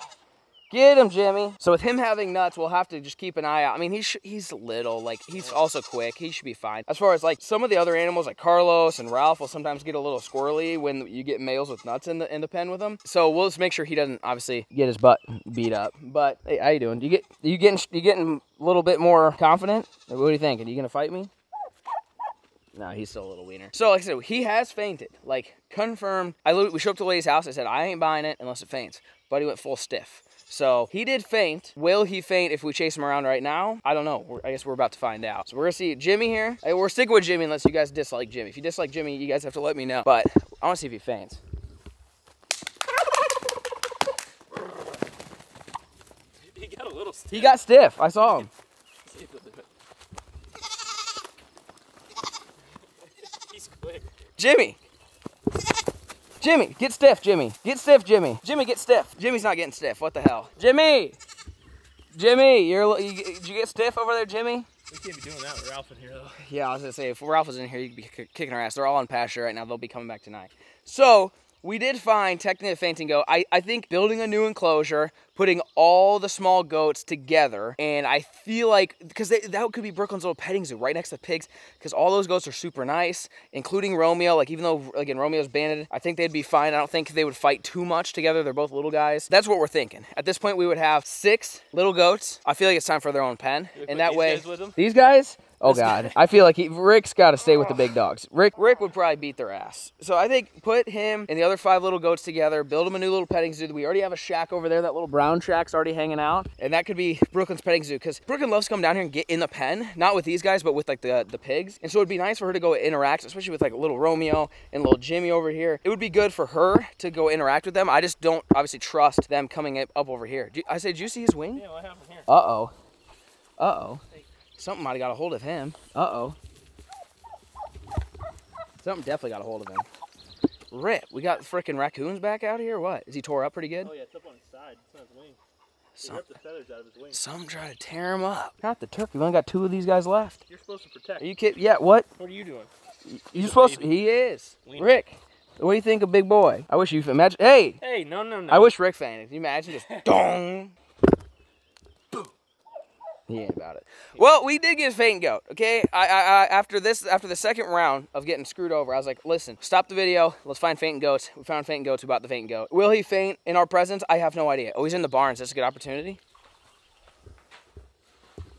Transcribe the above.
Get him, Jimmy. So with him having nuts, we'll have to just keep an eye out. I mean, he's he's little, like he's also quick. He should be fine. As far as like some of the other animals, like Carlos and Ralph, will sometimes get a little squirrely when you get males with nuts in the in the pen with them. So we'll just make sure he doesn't obviously get his butt beat up. But hey, how you doing? You get you getting you getting a little bit more confident? What are you thinking? Are you gonna fight me? No, he's still a little wiener. So, like I said, he has fainted. Like, confirmed. I we showed up to the lady's house. I said, I ain't buying it unless it faints. But he went full stiff. So, he did faint. Will he faint if we chase him around right now? I don't know. We're, I guess we're about to find out. So, we're to see Jimmy here. Hey, we're sticking with Jimmy unless you guys dislike Jimmy. If you dislike Jimmy, you guys have to let me know. But I want to see if he faints. He got a little stiff. He got stiff. I saw him. He's quick. Jimmy. Jimmy, get stiff, Jimmy. Get stiff, Jimmy. Jimmy, get stiff. Jimmy's not getting stiff. What the hell? Jimmy! Jimmy, you're, you, did you get stiff over there, Jimmy? We can't be doing that with Ralph in here though. Yeah, I was gonna say if Ralph was in here, you'd be kicking our ass. They're all on pasture right now. They'll be coming back tonight. So we did find technically a fainting goat. I, I think building a new enclosure, putting all the small goats together, and I feel like because that could be Brooklyn's little petting zoo right next to pigs, because all those goats are super nice, including Romeo. Like even though again Romeo's banded, I think they'd be fine. I don't think they would fight too much together. They're both little guys. That's what we're thinking. At this point, we would have six little goats. I feel like it's time for their own pen, and that these way guys these guys. Oh God, I feel like he, Rick's got to stay with the big dogs. Rick, Rick would probably beat their ass. So I think put him and the other five little goats together, build them a new little petting zoo. We already have a shack over there. That little brown shack's already hanging out, and that could be Brooklyn's petting zoo because Brooklyn loves to come down here and get in the pen, not with these guys, but with like the the pigs. And so it'd be nice for her to go interact, especially with like little Romeo and little Jimmy over here. It would be good for her to go interact with them. I just don't obviously trust them coming up over here. I say, did you see his wing? Yeah, what happened here? Uh oh. Uh oh. Something might have got a hold of him. Uh oh. Something definitely got a hold of him. Rip, we got freaking raccoons back out here. What? Is he tore up pretty good? Oh yeah, it's up on his side. It's on his wing. Some, ripped the feathers out of his wing. some try to tear him up. Not the turkey. We only got two of these guys left. You're supposed to protect. Are you kidding? Yeah. What? What are you doing? You're supposed? To, he is. Rick. What do you think of Big Boy? I wish you imagine. Hey, Hey, no, no, no. I wish Rick fainted. Can you imagine just dong? He ain't about it. Well, we did get a faint goat. Okay, I, I, I after this, after the second round of getting screwed over, I was like, listen, stop the video. Let's find faint goats. We found faint goats. We bought the faint goat. Will he faint in our presence? I have no idea. Oh, he's in the barns. That's a good opportunity.